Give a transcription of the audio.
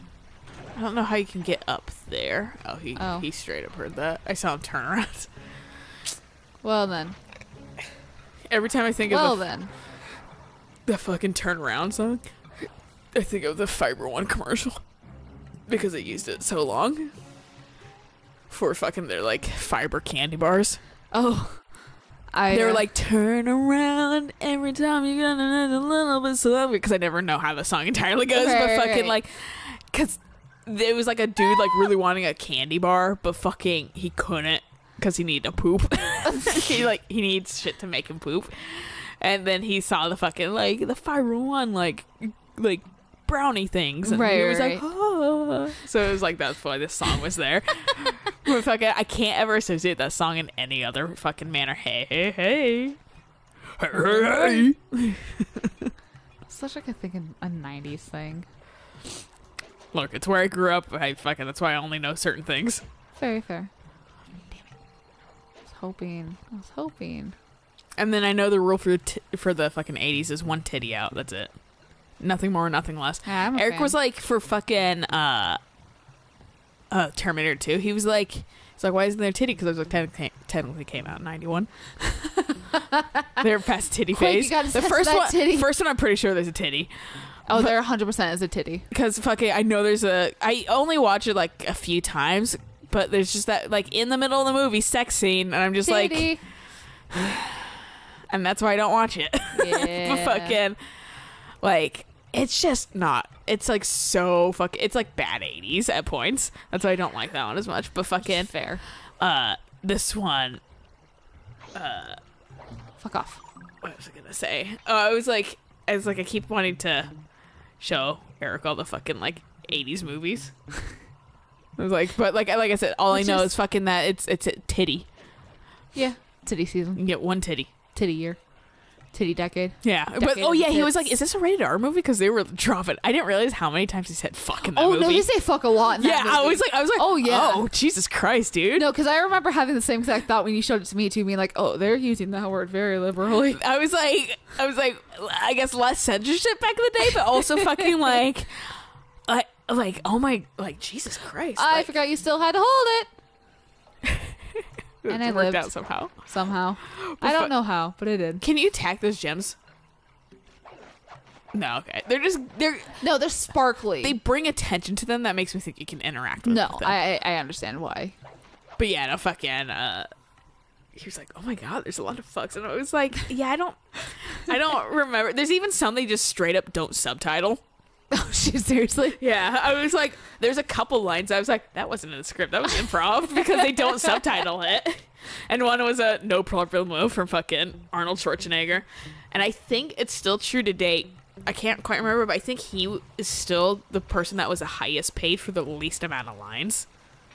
I don't know how you can get up there. Oh, he Oh. he straight up heard that. I saw him turn around. Well then. Every time I think Well of the, then. the fucking turn around song, I think of the Fiber One commercial because they used it so long for fucking their like fiber candy bars. Oh. I. They were uh, like turn around every time you're gonna a little bit slow because I never know how the song entirely goes, Right, but fucking right. like because there was like a dude like really wanting a candy bar, but fucking he couldn't because he needed to poop. he like he needs shit to make him poop, and then he saw the fucking like the fiber one like like brownie things, and he Right, was like, oh. so it was like that's why this song was there. But fucking, I can't ever associate that song in any other fucking manner. Hey, hey, hey. Hey, hey. such like I think a, a '90s thing. Look, it's where I grew up. I fucking that's why I only know certain things. Very fair. Hoping. I was hoping. And then I know the rule for the t- for the fucking 80s is one titty out. That's it. Nothing more, nothing less. Yeah, Eric fan. was like for fucking uh uh Terminator 2. He was like he's like why isn't there titty? Because it was like technically, technically came out in 91. They're past titty Quick, phase. the first one, titty. first one, I'm pretty sure there's a titty. Oh, there 100% is a titty. because fucking I know there's a I only watch it like a few times, but there's just that like in the middle of the movie sex scene, and I'm just like, and that's why I don't watch it. yeah. but fucking like it's just not. It's like so fucking. It's like bad 80s at points. That's why I don't like that one as much. But fucking fair. uh, this one. Uh, fuck off. What was I gonna say? Oh, I was like, I was like, I keep wanting to show Eric all the fucking like 80s movies. I was like, but like, like I said, all Which I know is- is fucking that it's it's a titty. Yeah. Titty season. can get one titty. Titty year. Titty decade. Yeah, but oh, Decade oh of yeah, he was tits. like, "Is this a rated R movie?" Because they were dropping. I didn't realize how many times he said "fuck" in that Oh, movie. no, they say fuck a lot in yeah, that I movie. was like, I was like, Oh, yeah. oh Jesus Christ, dude. No, because I remember having the same exact thought when you showed it to me too, being like, "Oh, they're using that word very liberally." I was like, I was like, I guess less censorship back in the day, but also fucking like, I like, oh my, like Jesus Christ, I like, forgot you still had to hold it it and I worked lived. out somehow. somehow. I don't know how, but it did. Can you tack those gems? No, okay. They're just they're No, they're sparkly. they bring attention to them that makes me think you can interact with no, them. I I I understand why. But yeah, no fucking. Uh, he was like, "Oh my god, there's a lot of fucks," and I was like, "Yeah, I don't, I don't remember." There's even some they just straight up don't subtitle. Oh shit, seriously? Yeah, I was like, there's a couple lines I was like, that wasn't in the script, that was improv because they don't subtitle it. And one was a no problemo from fucking Arnold Schwarzenegger, and I think it's still true to date. I can't quite remember, but I think he is still the person that was the highest paid for the least amount of lines